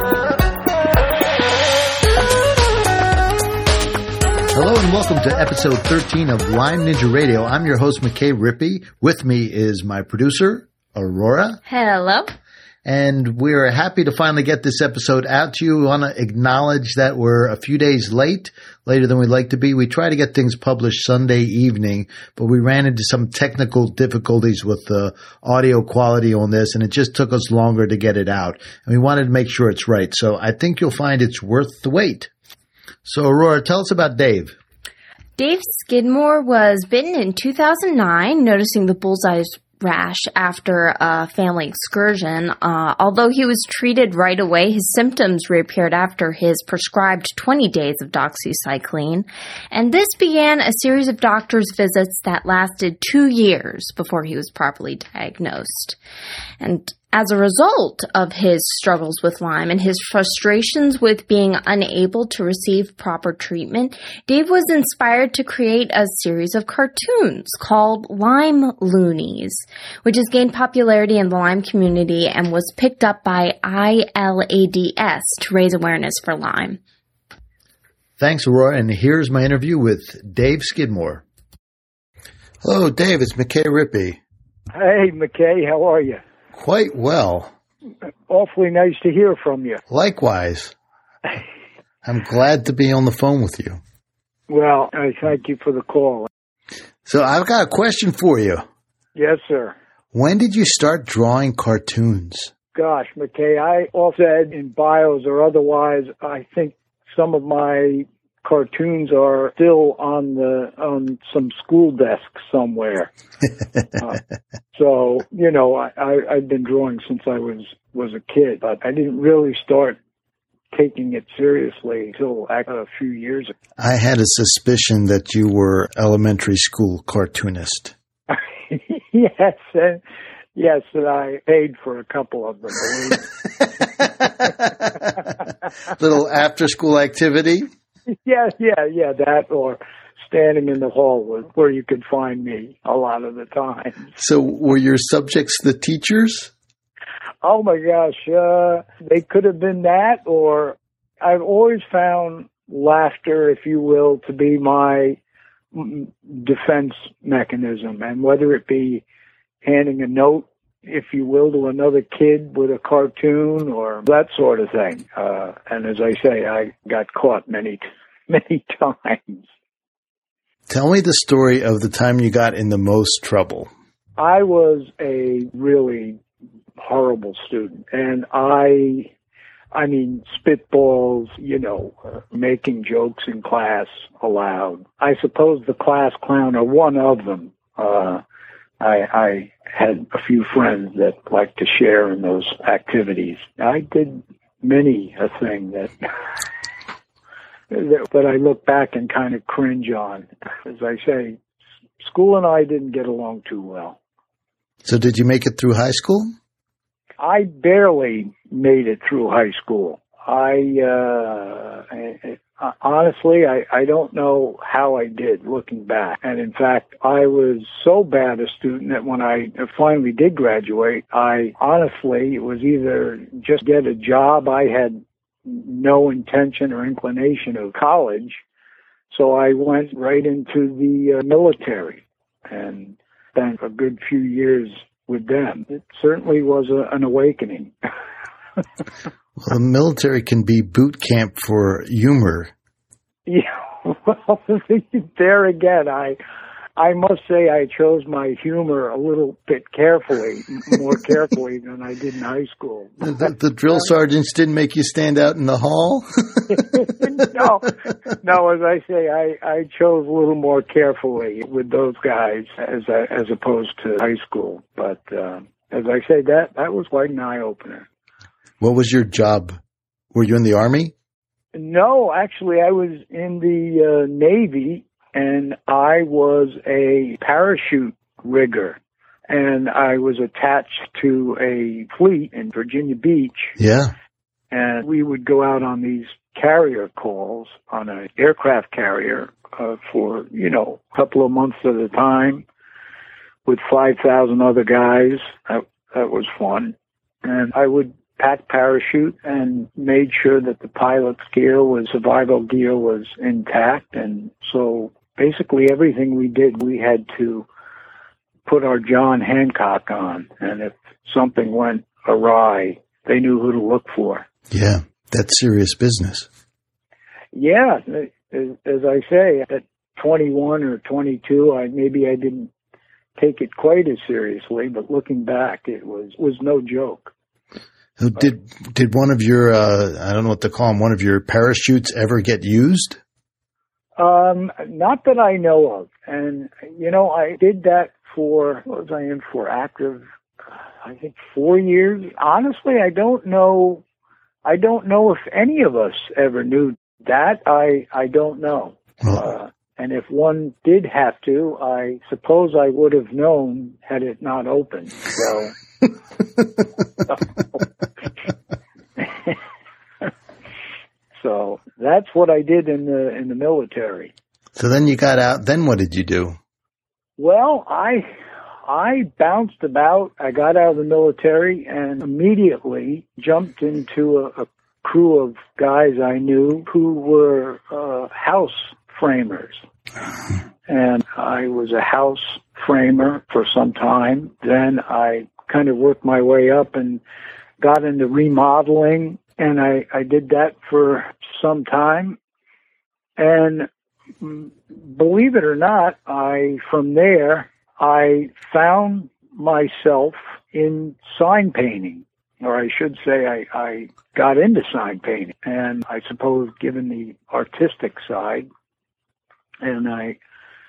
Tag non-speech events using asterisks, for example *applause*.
Hello and welcome to episode 13 of Lyme Ninja Radio. I'm your host, McKay Rippey. With me is my producer, Aurora. Hello. And we're happy to finally get this episode out to you. We want to acknowledge that we're a few days late, later than we'd like to be. We try to get things published Sunday evening, but we ran into some technical difficulties with the audio quality on this, and it just took us longer to get it out. And we wanted to make sure it's right. So I think you'll find it's worth the wait. So Aurora, tell us about Dave. Dave Skidmore was bitten in 2009, noticing the bullseye rash after a family excursion. Uh, although he was treated right away, his symptoms reappeared after his prescribed 20 days of doxycycline. And this began a series of doctor's visits that lasted two years before he was properly diagnosed. And as a result of his struggles with Lyme and his frustrations with being unable to receive proper treatment, Dave was inspired to create a series of cartoons called Lyme Loonies, which has gained popularity in the Lyme community and was picked up by ILADS to raise awareness for Lyme. Thanks, Aurora. And here's my interview with Dave Skidmore. Hello, Dave. It's McKay Rippey. Hey, McKay, how are you? Quite well. Awfully nice to hear from you. Likewise. *laughs* I'm glad to be on the phone with you. Well, I thank you for the call. So I've got a question for you. Yes, sir. When did you start drawing cartoons? Gosh, McKay, I all said in bios or otherwise, I think some of my cartoons are still on the on some school desk somewhere. *laughs* uh, so you know, I, I I've been drawing since I was was a kid, but I didn't really start taking it seriously until a few years ago. I had a suspicion that you were elementary school cartoonist. *laughs* yes, and yes, and I paid for a couple of them. *laughs* Little after school activity. *laughs* yeah, yeah, yeah, that or standing in the hall was where you could find me a lot of the time. So were your subjects the teachers? Oh my gosh, uh, they could have been that or I've always found laughter, if you will, to be my defense mechanism and whether it be handing a note if you will, to another kid with a cartoon or that sort of thing. Uh, and as I say, I got caught many, *laughs* many times. Tell me the story of the time you got in the most trouble. I was a really horrible student and I, I mean, spitballs, you know, uh, making jokes in class aloud. I suppose the class clown or one of them, uh, I, I had a few friends that liked to share in those activities. I did many a thing that that, that I look back and kind of cringe on. As I say, school and I didn't get along too well. So did you make it through high school? I barely made it through high school. I, uh, I honestly, I, I don't know how I did looking back. And in fact, I was so bad a student that when I finally did graduate, I honestly, was either just get a job. I had no intention or inclination of college. So I went right into the uh, military and spent a good few years with them. It certainly was a, an awakening. *laughs* well, the military can be boot camp for humor. Yeah, *laughs* well, *laughs* there again, I I must say I chose my humor a little bit carefully, more carefully *laughs* than I did in high school. The, the, drill sergeants didn't make you stand out in the hall. no, no. As I say, I I chose a little more carefully with those guys as as opposed to high school. But uh, as I say, that that was quite an eye opener. What was your job? Were you in the army? No, actually, I was in the uh, Navy and I was a parachute rigger. And I was attached to a fleet in Virginia Beach. Yeah. And we would go out on these carrier calls on an aircraft carrier uh, for you know a couple of months at a time with five thousand other guys. That that was fun, and I would pack parachute and made sure that the pilot's gear was survival gear was intact, and so basically everything we did we had to put our John Hancock on, and if something went awry, they knew who to look for. Yeah, that's serious business. Yeah, as, as I say, at 21 or 22, I maybe I didn't take it quite as seriously, but looking back, it was was no joke. Did did one of your uh, I don't know what to call them one of your parachutes ever get used? Um, not that I know of, and you know I did that for what was I in for active? I think four years. Honestly, I don't know. I don't know if any of us ever knew that. I I don't know. Well, Uh, and if one did have to, I suppose I would have known had it not opened. So. *laughs* *laughs* so that's what I did in the in the military. so then you got out. Then what did you do? Well, I I bounced about. I got out of the military and immediately jumped into a, a crew of guys I knew who were uh, house framers. And I was a house framer for some time. Then I kind of worked my way up and got into remodeling and I, I did that for some time. And believe it or not, I, from there, I found myself in sign painting, or I should say I, I got into sign painting. And I suppose given the artistic side, and I